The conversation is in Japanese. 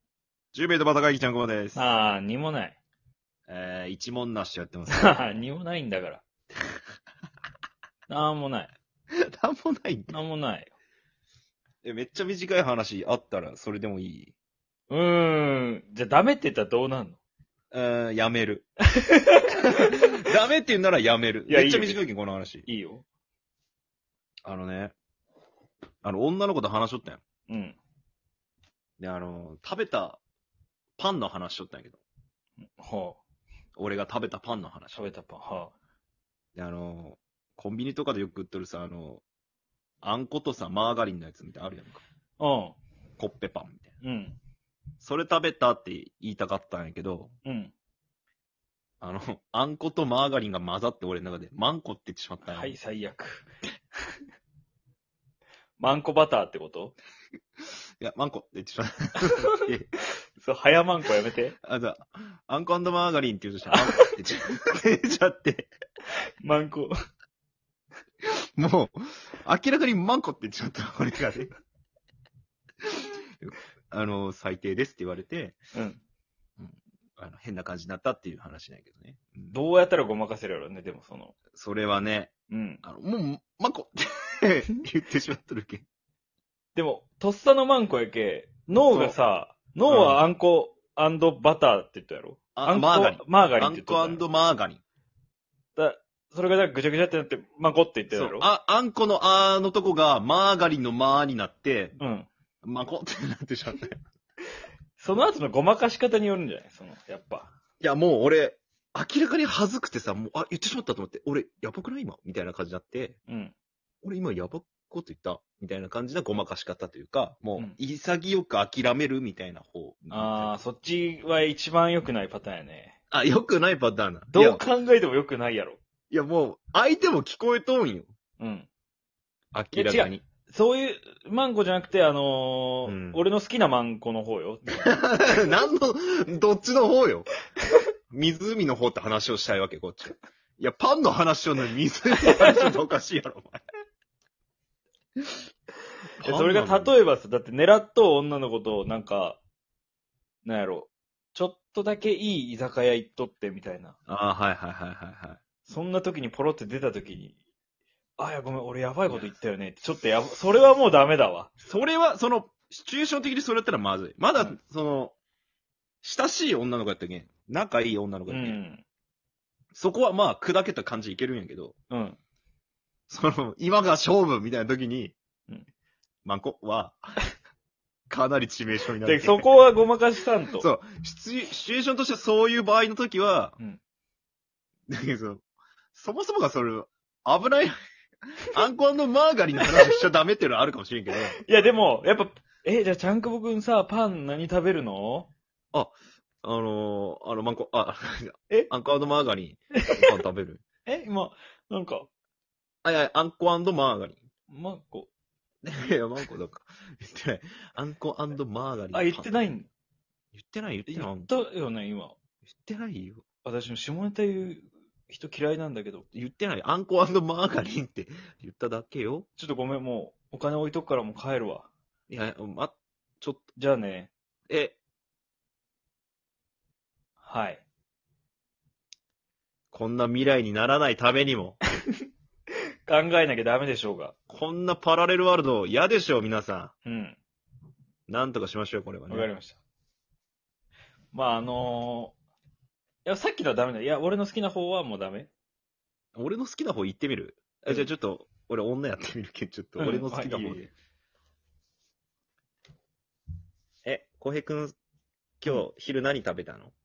10名戸端会議ちゃんこまです。ああ、にもない。 えー、一問なしやってます。ああ、にもないんだから。なんもない。なんもないんだ。なんもないよ。え、めっちゃ短い話あったら、それでもいい。うーん。じゃあダメって言ったらどうなんのうーん、やめ る。ダメって言うならやめる。いやめっちゃいいよ短いけん、この話。いいよ。あのね、あの、女の子と話しとったんやうん。で、あの、食べたパンの話しとったんやけど。は俺が食べたパンのあ、話。喋ったパン。はで、あの、コンビニとかでよく売っとるさ、あの、あんことさ、マーガリンのやつみたいなのあるやんか。あ。コッペパンみたいな。うん。うん。それ食べたって言いたかったんやけど、うん。あの、 あんことマーガリンが混ざって俺の中で、マンコって言ってしまったんやはい、最悪。マンコバターってこといや、マンコって言ってしまった。そう、早マンコやめて。あ、じゃあ、あんこマーガリンって言うとしたら、マンコって 言っちゃって、マンコ。もう、明らかにマンコって言っちゃった、俺がね。 あの、最低ですって言われて、うん。あの変な感じになったっていう話なんやけどね。うんどうやったらごまかせるやろね、でもその。それはね、うん。あの、もう、マンコって 言ってしまっとるけん。でも、とっさのマンコやけ、脳がさ、脳はあんこバターって言ったやろああんこマーガリン。マーガリあンっんて言ったこマーガリン。だそれがだからぐちゃぐちゃってなって、マンコって言ってたそやうろ。あ、あんこのあーのとこが、マーガリンのまーになって、うん。マコってなってしま ったよ。その後のごまかし方によるんじゃないその、やっぱ。いや、もう俺、明らかに恥ずくてさ、もう、あ、言ってしまったと思って、俺、やばくない今みたいな感じになって、うん。俺今やばっこと言ったみたいな感じなごまかし方というか、もう、うん潔く諦めるみたいな方。あー、そっちは一番良くないパターンやね。あ、良くないパターンな。いどやう考えても良くないやろ。いや、もう、相手も聞こえとんよ。うん。明らかに。そういう、マンコじゃなくて、あのーうん俺の好きなマンコの 方よ。何の、どっちの方よ。湖の方って話をしたいわけ、こっちは。いや、パンの話をね、湖の話っておかしいやろ、おいや前。それがパンなのに例えばさ、だって狙っとう女の子と、なんか、なんやろ、ちょっとだけいい居酒屋行っとってみたいな。ああ、はいはいはいはいはい。そんな時にポロって出た時に、あ、いやごめん、俺やばいこと言ったよねって、ちょっとやば、それはもうダメだわ。それは、その、シチュエーション的にそれやったらまずい。まだ、うんその、親しい女の子やったけん。仲いい女の子うやったけん。ん。そこはまあ、砕けた感じいけるんやけど、うん。その、今が勝負みたいな時に、うんマンコは、かなり致命傷になる。で、そこはごまかしさんと。そう。シチュシチュエーションとしてはそういう場合の時は、うんだけどその、そもそもがそれ、危ない、アンコンのマーガリンの話しちゃダメっていうのはあるかもしれんけど、いや、でも、やっぱ、え、じゃあ、ちゃんくぼくんさ、パン何食べるの あのー、あの、マンコ、 あ、えアンコマーガリン、パン食 べる。え、今、なんか、あ、いや、アンコマーガリマンコ、ン。い や、マンコどっか。言ってない。アンコマーガリン。あ、言ってないん言ってない、言ってない。言言ったよね、今。ってないよ。私も下ネタ言う人嫌いなんだけど。言ってない。アンコマーガリンって言っただけよ。ちょっとごめん、もう、お金置いとくからもう帰るわ。いや、ま、ちょっと、じゃあね、え、はい。こんな未来にならないためにも、考えなきゃダメでしょうが。こんなパラレルワールド嫌でしょ、皆さうん。ん。なんとかしましょう、これはわかね。りました。まあ、あのーいや、さっきのはダメだ。いや、俺の好きな方はもうダメ。俺の好きな方行ってみるえうんじゃあちょっと、俺女やってみるけど、ちょっと、うん俺の好きなあい方いよいいで。え、浩平くん、今日、昼何食べたの